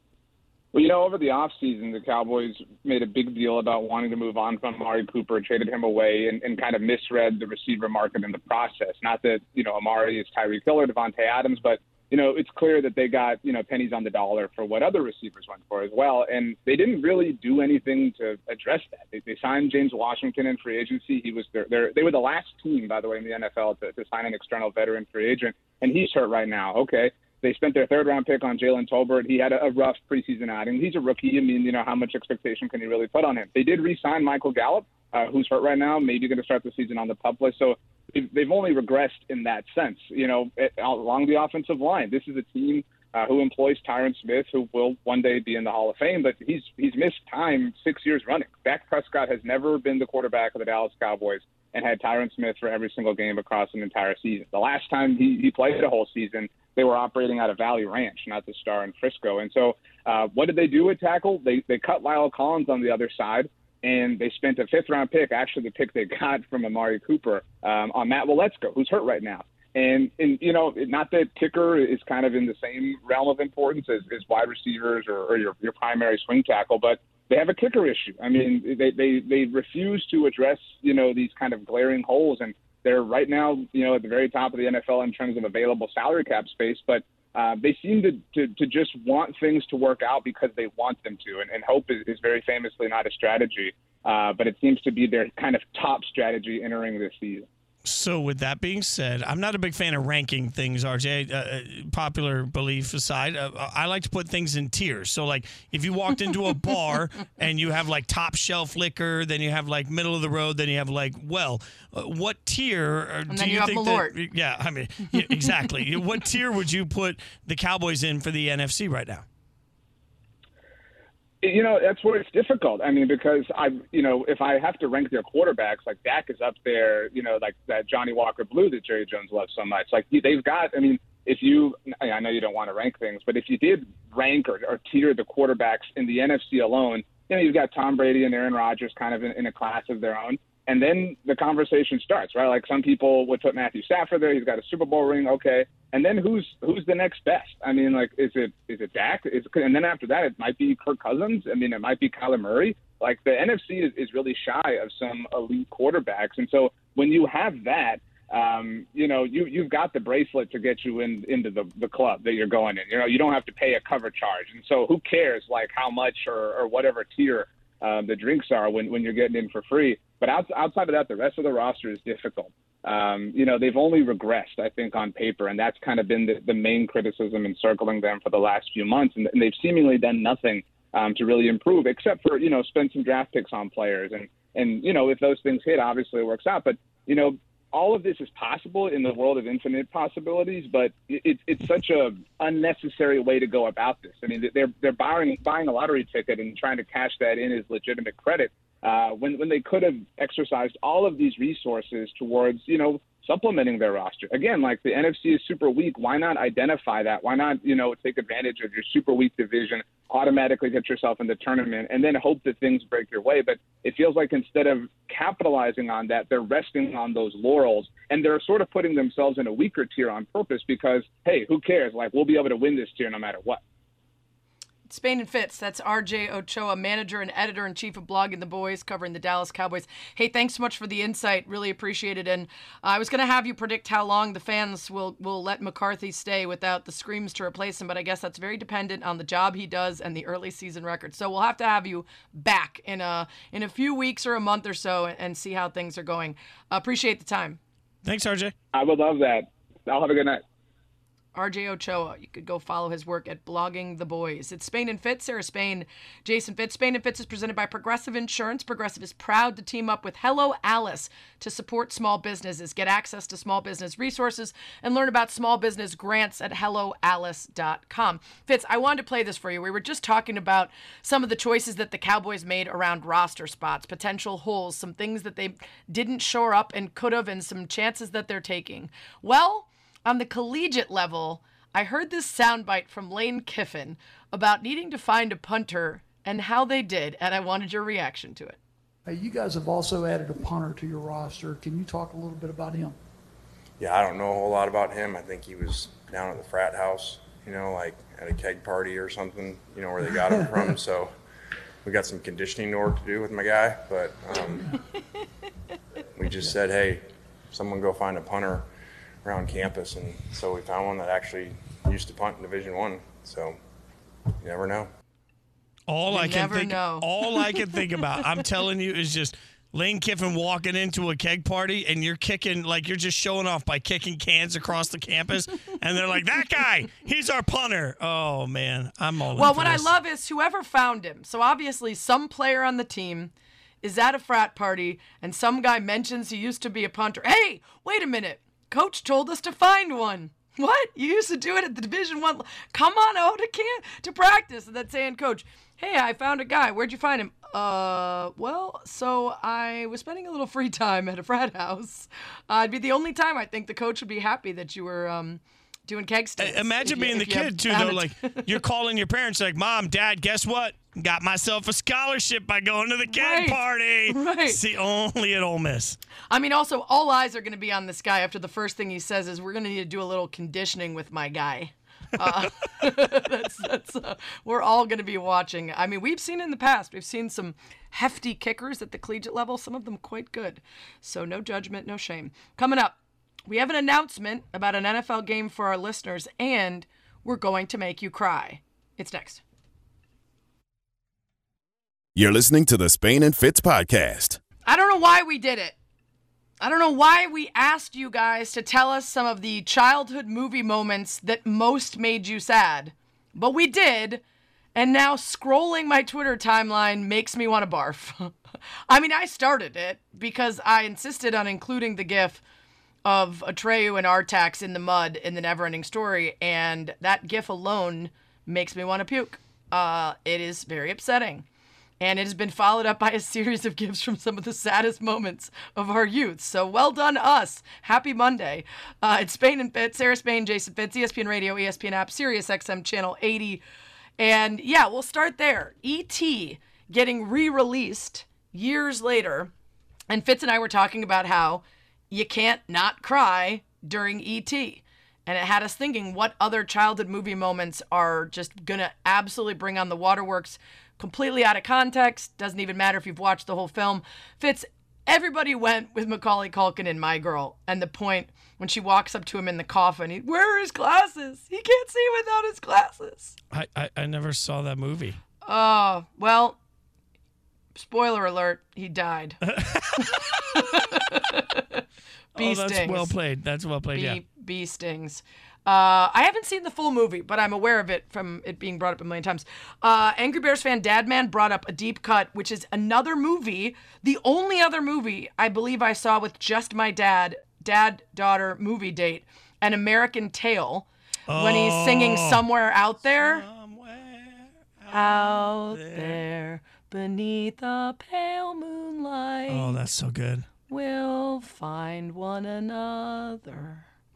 Well, you know, over the offseason, the Cowboys made a big deal about wanting to move on from Amari Cooper, traded him away, and, and kind of misread the receiver market in the process. Not that, you know, Amari is Tyreek Hill or Davante Adams, but, you know, it's clear that they got, you know, pennies on the dollar for what other receivers went for as well. And they didn't really do anything to address that. They, they signed James Washington in free agency. He was their, their, they were the last team, by the way, in the NFL to, to sign an external veteran free agent, and he's hurt right now. Okay they spent their third round pick on Jalen Tolbert. He had a, a rough preseason outing. He's a rookie. I mean, you know, how much expectation can you really put on him? They did re sign Michael Gallup, uh, who's hurt right now, maybe going to start the season on the pup list. So they've only regressed in that sense, you know, along the offensive line. This is a team uh, who employs Tyron Smith, who will one day be in the Hall of Fame, but he's he's missed time six years running. Dak Prescott has never been the quarterback of the Dallas Cowboys and had Tyron Smith for every single game across an entire season. The last time he, he played a whole season, they were operating out of Valley Ranch, not the Star in Frisco. And so, uh, what did they do at tackle? They they cut La'el Collins on the other side, and they spent a fifth round pick, actually the pick they got from Amari Cooper, um, on Matt Waletzko, who's hurt right now. And and you know, not that kicker is kind of in the same realm of importance as, as wide receivers or, or your your primary swing tackle, but they have a kicker issue. I mean, they they they refuse to address you know these kind of glaring holes and they're right now, you know, at the very top of the NFL in terms of available salary cap space, but uh, they seem to, to, to just want things to work out because they want them to. And, and hope is, is very famously not a strategy, uh, but it seems to be their kind of top strategy entering this season. So, with that being said, I'm not a big fan of ranking things, RJ. Uh, uh, popular belief aside, uh, I like to put things in tiers. So, like, if you walked into a bar and you have like top shelf liquor, then you have like middle of the road, then you have like, well, uh, what tier uh, do you, you think that? Yeah, I mean, yeah, exactly. what tier would you put the Cowboys in for the NFC right now? You know, that's where it's difficult. I mean, because I, you know, if I have to rank their quarterbacks, like Dak is up there, you know, like that Johnnie Walker Blue that Jerry Jones loves so much. Like they've got, I mean, if you, I know you don't want to rank things, but if you did rank or, or tier the quarterbacks in the NFC alone, you know, you've got Tom Brady and Aaron Rodgers kind of in, in a class of their own. And then the conversation starts, right? Like some people would put Matthew Stafford there. He's got a Super Bowl ring, okay. And then who's who's the next best? I mean, like, is it is it Dak? Is, and then after that, it might be Kirk Cousins. I mean, it might be Kyler Murray. Like the NFC is, is really shy of some elite quarterbacks, and so when you have that, um, you know, you you've got the bracelet to get you in into the the club that you're going in. You know, you don't have to pay a cover charge, and so who cares like how much or or whatever tier um, the drinks are when when you're getting in for free. But out, outside of that, the rest of the roster is difficult. Um, you know, they've only regressed, I think, on paper, and that's kind of been the, the main criticism encircling them for the last few months. And, and they've seemingly done nothing um, to really improve, except for you know spend some draft picks on players, and and you know if those things hit, obviously it works out. But you know, all of this is possible in the world of infinite possibilities, but it, it, it's such a unnecessary way to go about this. I mean, they're they're buying buying a lottery ticket and trying to cash that in as legitimate credit uh, when when they could have exercised all of these resources towards you know supplementing their roster. Again, like the NFC is super weak. Why not identify that? Why not, you know, take advantage of your super weak division, automatically get yourself in the tournament, and then hope that things break your way? But it feels like instead of capitalizing on that, they're resting on those laurels and they're sort of putting themselves in a weaker tier on purpose because, hey, who cares? Like, we'll be able to win this tier no matter what. Spain and Fitz. That's RJ Ochoa, manager and editor in chief of Blogging the Boys, covering the Dallas Cowboys. Hey, thanks so much for the insight. Really appreciate it. And uh, I was going to have you predict how long the fans will will let McCarthy stay without the screams to replace him, but I guess that's very dependent on the job he does and the early season record. So we'll have to have you back in a in a few weeks or a month or so and, and see how things are going. Uh, appreciate the time. Thanks, RJ. I would love that. I'll have a good night. RJ Ochoa. You could go follow his work at Blogging the Boys. It's Spain and Fitz, Sarah Spain, Jason Fitz. Spain and Fitz is presented by Progressive Insurance. Progressive is proud to team up with Hello Alice to support small businesses. Get access to small business resources and learn about small business grants at helloalice.com. Fitz, I wanted to play this for you. We were just talking about some of the choices that the Cowboys made around roster spots, potential holes, some things that they didn't shore up and could have, and some chances that they're taking. Well, on the collegiate level, I heard this soundbite from Lane Kiffin about needing to find a punter and how they did, and I wanted your reaction to it. Hey, you guys have also added a punter to your roster. Can you talk a little bit about him? Yeah, I don't know a whole lot about him. I think he was down at the frat house, you know, like at a keg party or something, you know, where they got him from. So we got some conditioning work to do with my guy, but um, we just said, hey, someone go find a punter around campus, and so we found one that actually used to punt in Division One. So you never know. All You I can never think, know. all I can think about, I'm telling you, is just Lane Kiffin walking into a keg party and you're kicking like you're just showing off by kicking cans across the campus, and they're like, "That guy, he's our punter." Oh man, I'm all. Well, for what I love is whoever found him. So obviously, some player on the team is at a frat party, and some guy mentions he used to be a punter. Hey, wait a minute! Coach told us to find one. What? You used to do it at the Division One. Come on out to can to practice, and then saying, "Coach, hey, I found a guy. Where'd you find him?" Uh, well, so I was spending a little free time at a frat house. Uh, it'd be the only time I think the coach would be happy that you were um doing keg stands. Imagine being the if you had kid too, though. Like you're calling your parents, like, "Mom, Dad, guess what? Got myself a scholarship by going to the keg Right, party." right. See, only at Ole Miss. I mean, also, all eyes are going to be on this guy after the first thing he says is, "We're going to need to do a little conditioning with my guy." Uh, that's, that's, uh, we're all going to be watching. I mean, we've seen in the past, we've seen some hefty kickers at the collegiate level, some of them quite good. So, no judgment, no shame. Coming up, we have an announcement about an NFL game for our listeners, and we're going to make you cry. It's next. You're listening to the Spain and Fitz podcast. I don't know why we did it. I don't know why we asked you guys to tell us some of the childhood movie moments that most made you sad. But we did. And now scrolling my Twitter timeline makes me want to barf. I mean, I started it because I insisted on including the gif of Atreyu and Artax in the mud in the Neverending Story, and that gif alone makes me want to puke. Uh, it is very upsetting. And it has been followed up by a series of gifts from some of the saddest moments of our youth. So well done, us. Happy Monday. Uh, it's Spain and Fitz, Sarah Spain, Jason Fitz, ESPN Radio, ESPN app, Sirius XM channel 80. And yeah, we'll start there. E.T. getting re released years later. And Fitz and I were talking about how you can't not cry during E.T. And it had us thinking what other childhood movie moments are just going to absolutely bring on the waterworks completely out of context. Doesn't even matter if you've watched the whole film. Fitz, everybody went with Macaulay Culkin in My Girl. And the point when she walks up to him in the coffin, he, where are his glasses? He can't see without his glasses. I, I, I never saw that movie. Oh, well, spoiler alert, he died. Bee oh, that's stings. well played. That's well played. Bee, yeah. bee stings. Uh, I haven't seen the full movie, but I'm aware of it from it being brought up a million times. Uh, Angry Bears fan Dadman brought up a deep cut, which is another movie, the only other movie I believe I saw with just my dad dad daughter movie date, An American Tale, when he's singing Oh. Somewhere Out There. out there beneath a pale moonlight. Oh, that's so good. We'll find one another